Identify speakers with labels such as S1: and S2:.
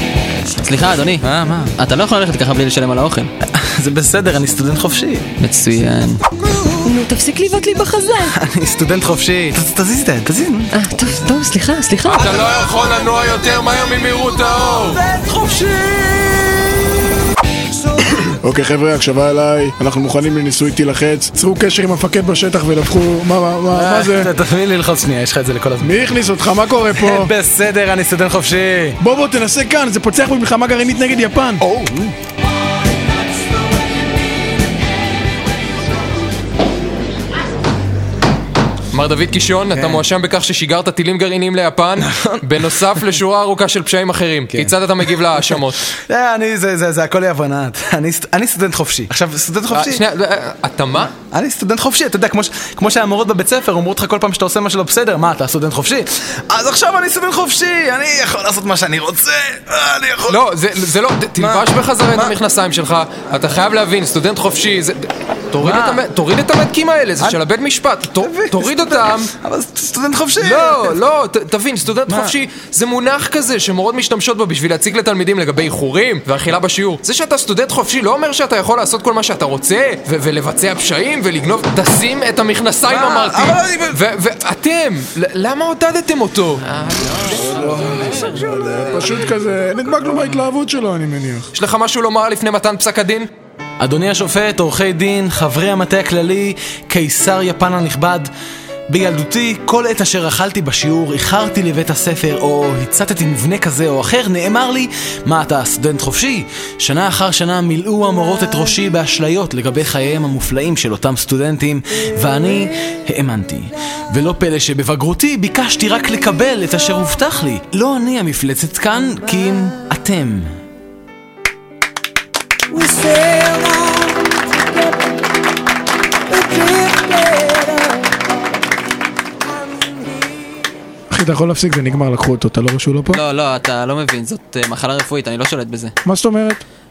S1: סליחה, אדוני.
S2: אה, מה?
S1: אתה לא יכול ללכת ככה בלי לשלם על האוכל.
S2: זה בסדר, אני סטודנט חופשי.
S1: מצוין.
S3: נו, תפסיק לבעוט לי בחזה.
S2: אני סטודנט חופשי. ת- תזיז את היד, תזיז. נו.
S3: אה, טוב, טוב, סליחה, סליחה.
S4: אתה לא יכול לנוע יותר מהר ממהירות האור!
S5: אוקיי חבר'ה, הקשבה אליי, אנחנו מוכנים לניסוי תילחץ, צרו קשר עם המפקד בשטח ולקחו, מה, מה, מה, מה זה?
S2: אה, ת- תביא לי ללחוץ שנייה, יש לך את זה לכל הזמן.
S5: מי הכניס אותך, מה קורה פה?
S2: בסדר, אני סטודנט חופשי.
S5: בוא בוא תנסה כאן, זה פוצח במלחמה גרעינית נגד יפן.
S4: מר דוד קישון, אתה מואשם בכך ששיגרת טילים גרעיניים ליפן, בנוסף לשורה ארוכה של פשעים אחרים. כיצד אתה מגיב להאשמות?
S2: אה, אני, זה, זה, זה הכל יבנה. אני סט- אני סטודנט חופשי. עכשיו, סטודנט חופשי.
S4: שנייה, אה, אתה מה?
S2: אני סטודנט חופשי, אתה יודע, כמו, ש- כמו שהמורות בבית ספר אומרות לך כל פעם שאתה עושה מה שלא בסדר, מה, אתה סטודנט חופשי? אז עכשיו אני סטודנט חופשי, אני יכול לעשות מה שאני רוצה, אה, אני יכול...
S4: לא, זה- זה לא, ת- תלבש בחזרה את
S2: מה?
S4: המכנסיים שלך, אתה חייב להבין, סטודנט חופשי, זה... תוריד
S2: מה?
S4: את המ- תוריד את המדקים האלה, זה של הבית משפט, תור- תוריד אותם.
S2: אבל סטודנט חופשי.
S4: לא, לא, ת- תבין, סטודנט
S2: מה?
S4: חופשי זה מונח כזה שמורות משתמשות בו בשביל להציג לתלמידים לגבי איחורים ואכילה בשיעור. זה שאתה סטודנט חופשי לא אומר שאתה יכול לעשות כל מה שאתה רוצה ו- ולבצע פשעים ולגנוב... תשים את המכנסיים
S2: מה?
S4: אמרתי.
S2: אבל אני- אה.
S4: ואתם, למה עודדתם אותו?
S5: פשוט כזה, נדבקנו בהתלהבות שלו אני מניח.
S4: יש לך משהו לומר לפני מתן פסק הדין?
S2: אדוני השופט, עורכי דין, חברי המטה הכללי, קיסר יפן הנכבד, בילדותי, כל עת אשר אכלתי בשיעור, איחרתי לבית הספר, או הצטתי מבנה כזה או אחר, נאמר לי, מה אתה סטודנט חופשי? שנה אחר שנה מילאו המורות את ראשי באשליות לגבי חייהם המופלאים של אותם סטודנטים, ואני האמנתי. ולא פלא שבבגרותי ביקשתי רק לקבל את אשר הובטח לי. לא אני המפלצת כאן, כי אם אתם.
S5: אחי אתה יכול להפסיק זה נגמר לקחו אותו, אתה לא רואה שהוא לא פה?
S1: לא, לא, אתה לא מבין, זאת אה, מחלה רפואית, אני לא שולט בזה.
S5: מה זאת אומרת?